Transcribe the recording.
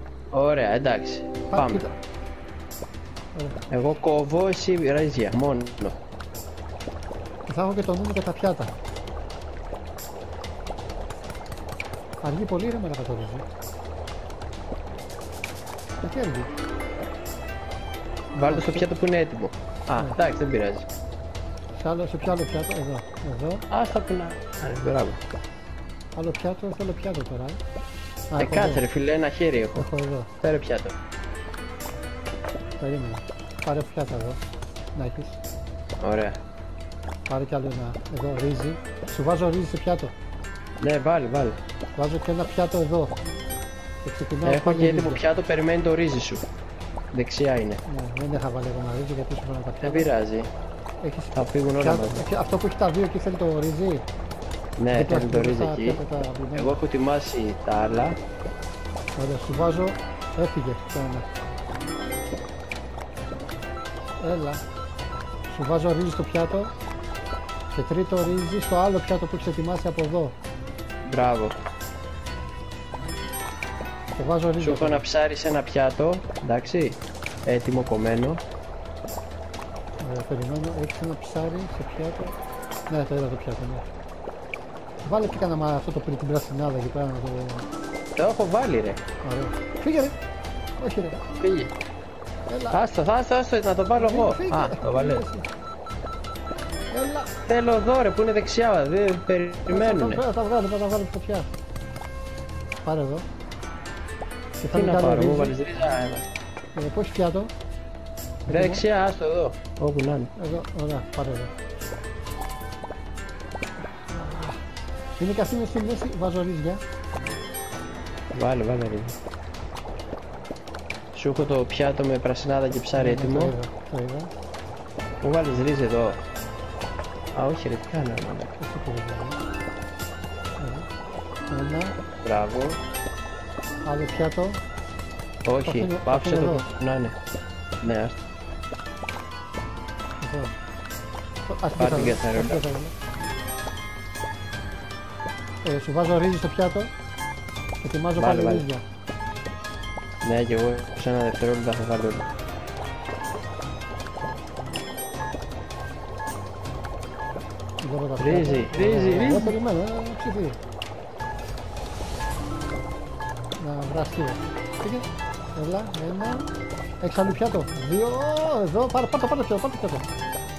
Ωραία, εντάξει. Πάμε. Πάμε. κοίτα. Ωραία. Εγώ κόβω, εσύ ρέζια, μόνο. Και θα έχω και το νου μου για τα πιάτα. Αργεί πολύ ρε μαλάκα το ρύζι. Γιατί αργεί; Βάλτε στο πιάτο που είναι έτοιμο. Α, Ναι. εντάξει, δεν πειράζει. Σε, άλλο, σε ποιο άλλο πιάτο, εδώ, εδώ. Άστα που να. Α, μπράβο. Άλλο πιάτο, θέλω πιάτο τώρα. ε. Α, Ε, έχω κάτσε εδώ. ρε φίλε, ένα χέρι έχω. Έχω εδώ. Φέρε πιάτο. Περίμενα. Πάρε πιάτα εδώ. Να έχεις. Ωραία. Πάρε κι άλλο ένα. Εδώ, ρύζι. Σου βάζω ρύζι σε πιάτο. Ναι, βάλει, βάλει. Βάζω και ένα πιάτο εδώ. Και ξεκινάω Έχω πάλι και έτοιμο ρύζι. πιάτο, περιμένει το ρύζι σου. Δεξιά είναι. Ναι, δεν είχα βάλει ακόμα ρύζι γιατί σου βάλω τα Δεν πιάτα. πειράζει. Έχεις Θα φύγουν όλα πιάτο- μαζί. και Αυτό που έχει τα δύο και θέλει το ρύζι. Ναι, Δίπλα θέλει στην το ρύζι τα εκεί. πιάτα τα απλημένα. Εγώ έχω ετοιμάσει τα άλλα. Ωραία, σου βάζω. Έφυγε το ένα. Έλα. Σου βάζω ρύζι στο πιάτο. Και τρίτο ρύζι στο άλλο πιάτο που έχεις ετοιμάσει από εδώ. Μπράβο. Και βάζω ρύζι. Σου έχω εδώ. να ψάρεις ένα πιάτο, εντάξει. Έτοιμο κομμένο. Ωραία, περιμένω. Έχεις ένα ψάρι σε πιάτο. Ναι, το είδα το πιάτο, ναι. Βάλε και κανένα μα- αυτό το πριν την πρασινάδα εκεί πέρα να το. Το έχω βάλει ρε. Ωραίο. Φύγε ρε. Όχι ρε. Φύγει. Έλα. Άστο, άστο, άστο, να το βάλω εγώ. Φύγε, Α, το βάλε. φύγε εσύ. Έλα. Θέλω εδώ ρε που είναι δεξιά, δεν Θα, περιμένουνε. θα, θα τα βγάλω, θα τα βγάλω στο πιάτο. Πάρε εδώ. Και θα Τι μην να κάνω πάρω, μου ρύζι. βάλεις ρίζα. ένα. Ε, Πού έχει πιάτο. Δεξιά, άστο εδώ. Όπου να είναι. Εδώ, ωραία, πάρε εδώ. Είναι και αυτή είναι στη μέση, βάζω ρύζια. Βάλε, βάλε ρίζα. Σου έχω το πιάτο με πρασινάδα και ψάρι Ναι, ναι, έτοιμο. Το είδα, το είδα. Μου βάλεις ρίζα εδώ. Α, όχι ρε, τι κάνω, μάνα. Εσύ που δεν βλέπω. Εδώ. Ένα, Μπράβο. άλλο πιάτο. Όχι, είναι- πάψε αυτό το είναι που να είναι. Ναι, άστο. Εδώ. Ας Πάρ' την πιάτα, καθαρόλα. Ας πιάτα, Ε, σου βάζω ρύζι στο πιάτο και ετοιμάζω Βάλε, πάλι βάλε. ρύζια. Ναι, και εγώ σε ένα δευτερόλεπτο θα βάλω όλα. Εδώ με τα Ρύζι, πιάτα. ρύζι, Ε, ρύζι. Εγώ περιμένω, ε, ψηφί. Να βράσει. Φύγε. Έλα, ένα. Έχεις άλλο πιάτο. Δύο. Ω, Εδώ, πάρε, πάρε το, πάρε το πιάτο, πάρε το πιάτο.